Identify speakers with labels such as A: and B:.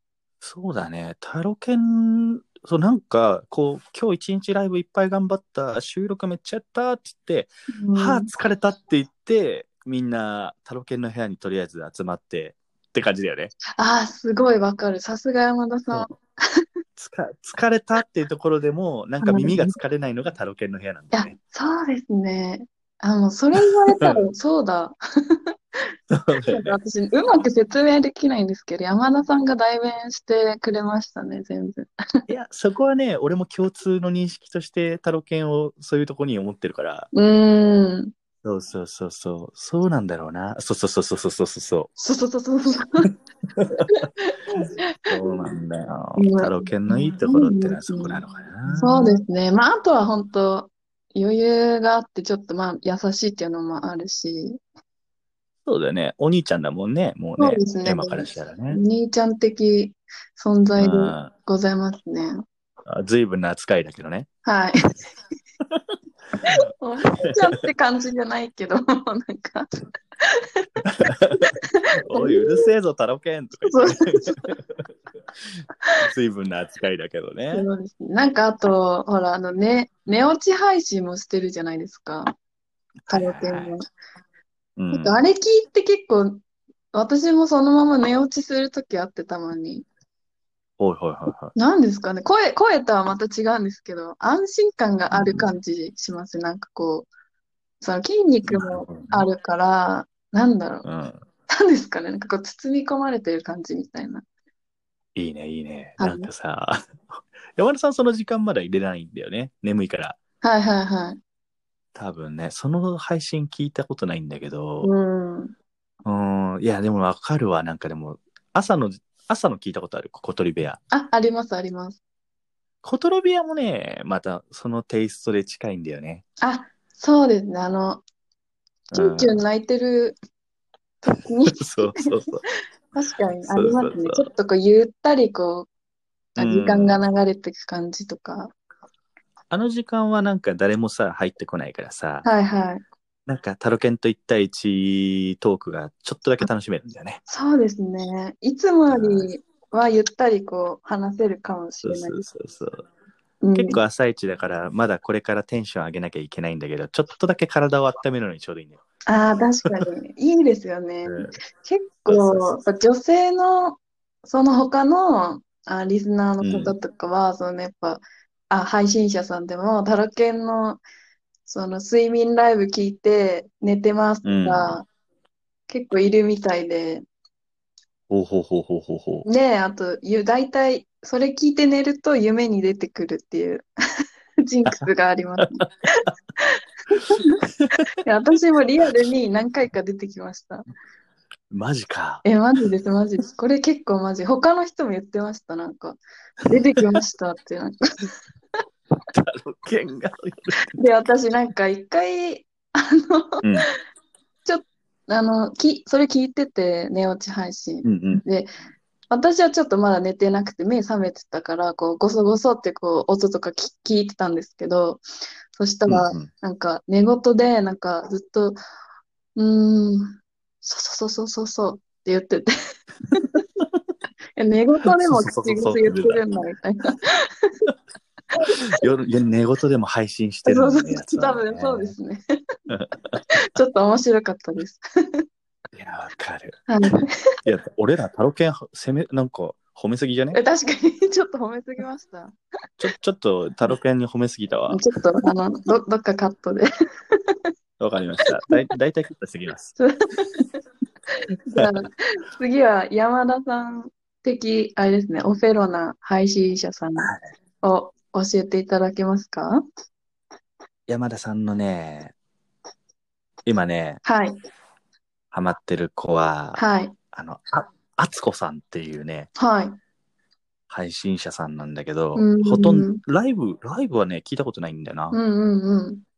A: そうだね。タロケン、そう、なんか、こう、今日一日ライブいっぱい頑張った、収録めっちゃやったって言って、
B: うん
A: はあ、疲れたって言って、みんな、タロケンの部屋にとりあえず集まって、って感じだよね。
B: ああ、すごいわかる。さすが山田さん。
A: つか疲れたっていうところでも、なんか耳が疲れないのがタロケンの部屋なん
B: い
A: だ
B: や
A: よね。、
B: そうですね。あの、それ言われたら、そうだ。
A: そうだよね
B: 私、うまく説明できないんですけど、山田さんが代弁してくれましたね、全部。
A: いや、そこはね、俺も共通の認識としてタロケンをそういうとこに思ってるから、
B: うーん。
A: そうそうそうそう、そうなんだろうな。そうそうそうそうそうそうそう。
B: そうそうそうそうそう。
A: そうなんだよ
B: うん。
A: タロケンのいいところってのはそこなのかな。
B: そうですね。まあ、あとは本当余裕があって、ちょっとまあ、優しいっていうのもあるし、
A: そうだよね。お兄ちゃんだもんね、もう
B: そ
A: ね
B: うです、ね
A: 今からしたらね。
B: 兄ちゃん的存在で
A: うん
B: ございますね。
A: あ随分な扱いだけどね。
B: はい。お兄ちゃんって感じじゃないけど、 なんか、
A: おい、うるせえぞ、タロケンとか
B: そう
A: 言って。 随分な扱いだけどね。
B: そうですねなんかあと、ほら、あのね、寝落ち配信もしてるじゃないですか。カラオケ
A: はいはい
B: も。
A: う
B: なん
A: ん
B: かあれ聞いて結構、私もそのまま寝落ちするときあってたまに。
A: はいはいはいはい。
B: なんですかね、声、声とはまた違うんですけど、安心感がある感じしますね。なんかこう、その筋肉もあるから、なんだろう。
A: うん。
B: なんですかね、なんかこう包み込まれてる感じみたいな。
A: いいね、いいね。
B: はい
A: なんかさ、 山田さんその時間まだ入れないんだよね。眠いから。
B: はいはいはい。
A: 多分ね、その配信聞いたことないんだけど、
B: うん。
A: うん、いや、でもわかるわ。なんかでも、朝の、朝の聞いたことある、小鳥部屋。
B: あ、ありますあります。
A: 小鳥部屋もね、またそのテイストで近いんだよね。
B: あ、そうですね。あの、チュンチュン泣いてる時に、
A: そうそう そう。
B: 確かにあ
A: そう
B: り
A: そう
B: ま
A: そう
B: すね。ちょっとこう、ゆったりこ う、あ
A: うん
B: 時間が流れていく感じとか。
A: あの時間はなんか誰もさ、入ってこないからさ、
B: はいはい。
A: なんかタロケンと一対一トークがちょっとだけ楽しめるんだよね。
B: そうですね。いつもよりはゆったりこう、話せるかもし
A: そう
B: れな
A: そ
B: いで
A: う
B: す。
A: そうそう。
B: うん
A: 結構朝一だから、まだこれからテンション上げなきゃいけないんだけど、ちょっとだけ体を温めるのにちょうどいいんだよ。
B: ああ、確かに。いいです よね。結
A: そうそう
B: 構、
A: そう
B: やっぱ女性の、その他の、あ、リスナーの方とかは、そのやっぱ、あ、配信者さんでも、タロケンの、その睡眠ライブ聞いて寝てますとか、結構いるみたいで、
A: ほうほうほうほうほうほう。
B: で、あと、ゆ大体、それ聞いて寝ると夢に出てくるっていう ジンクスがあ りますね。いや私もリアルに何回か出てきました。
A: マジか。
B: え、マジです、マジです。これ結構マジ。他の人も言ってました、なんか。出てきましたって、 なんか。
A: タロケンが。
B: で、私なんか一回、あの、
A: うん
B: あの、き、それ聞いてて、寝落ち配信。
A: うんうん。
B: 私はちょっとまだ寝てなくて目覚めてたから、こう、ごそごそってこう、音とかき聞いてたんですけど、そしたら
A: う、んうん
B: なんか寝言で、なんかずっと、うーん、そうそうそうそうそうって言ってて。いや寝言でも口癖言ってるんだみたいな。
A: 夜夜寝言でも配信してる
B: そう
A: み
B: そ
A: た
B: う
A: いなやつなんだね、
B: そう、多分そうですね。ちょっと面白かったです。
A: いや、わかる。
B: はい
A: いや、俺らタロケン攻め、なんか褒めすぎじゃね
B: え確かに、ちょっと褒めすぎました。
A: ちょちょっとタロケンに褒めすぎたわ。
B: ちょっと、あの、ど、どっかカットで。
A: わかりま した。だい大体カットしてきます。
B: じゃあ次は山田さん的、あれですね、オフェロな配信者さんを教えていただけますか
A: 山田さんのね、今ね、
B: はい、
A: ハマってる子は、
B: はい、
A: あの、あ、あつこさんっていうね、
B: はい。
A: 配信者さんなんだけど、
B: うん
A: ほとんど、ライブ、ライブはね、聞いたことないんだよな。
B: うんうんうん。